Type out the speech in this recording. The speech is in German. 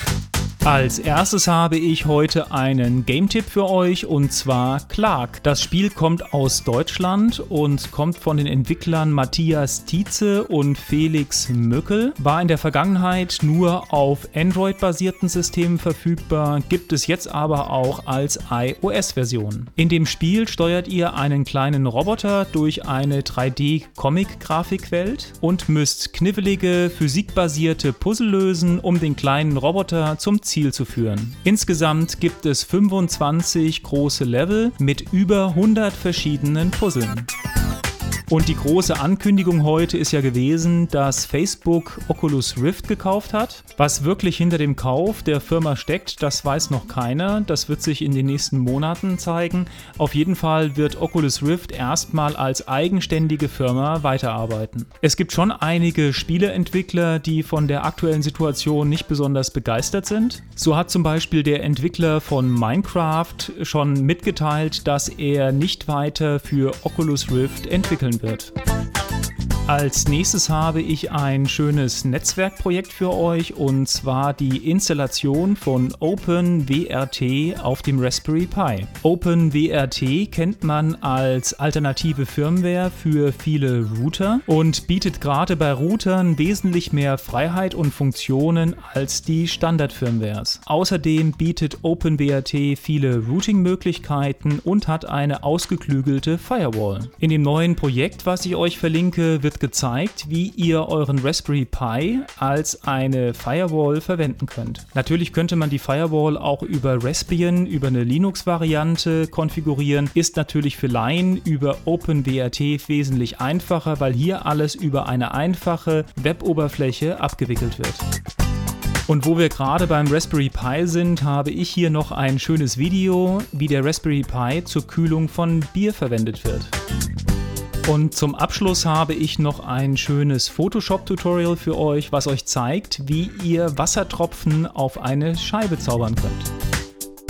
Als erstes habe ich heute einen Game-Tipp für euch und zwar Clark. Das Spiel kommt aus Deutschland und kommt von den Entwicklern Matthias Tietze und Felix Mückel. War in der Vergangenheit nur auf Android-basierten Systemen verfügbar, gibt es jetzt aber auch als iOS-Version. In dem Spiel steuert ihr einen kleinen Roboter durch eine 3D-Comic-Grafikwelt und müsst knifflige, physikbasierte Puzzle lösen, um den kleinen Roboter zum Ziel Ziel zu führen. Insgesamt gibt es 25 große Level mit über 100 verschiedenen Puzzlen. Und die große Ankündigung heute ist ja gewesen, dass Facebook Oculus Rift gekauft hat. Was wirklich hinter dem Kauf der Firma steckt, das weiß noch keiner. Das wird sich in den nächsten Monaten zeigen. Auf jeden Fall wird Oculus Rift erstmal als eigenständige Firma weiterarbeiten. Es gibt schon einige Spieleentwickler, die von der aktuellen Situation nicht besonders begeistert sind. So hat zum Beispiel der Entwickler von Minecraft schon mitgeteilt, dass er nicht weiter für Oculus Rift entwickeln sein wird. Als nächstes habe ich ein schönes Netzwerkprojekt für euch und zwar die Installation von OpenWRT auf dem Raspberry Pi. OpenWRT kennt man als alternative Firmware für viele Router und bietet gerade bei Routern wesentlich mehr Freiheit und Funktionen als die Standard-Firmwares. Außerdem bietet OpenWRT viele Routing-Möglichkeiten und hat eine ausgeklügelte Firewall. In dem neuen Projekt, was ich euch verlinke, wird gezeigt, wie ihr euren Raspberry Pi als eine Firewall verwenden könnt. Natürlich könnte man die Firewall auch über Raspbian, über eine Linux-Variante konfigurieren. Ist natürlich für Laien über OpenWRT wesentlich einfacher, weil hier alles über eine einfache Web-Oberfläche abgewickelt wird. Und wo wir gerade beim Raspberry Pi sind, habe ich hier noch ein schönes Video, wie der Raspberry Pi zur Kühlung von Bier verwendet wird. Und zum Abschluss habe ich noch ein schönes Photoshop-Tutorial für euch, was euch zeigt, wie ihr Wassertropfen auf eine Scheibe zaubern könnt.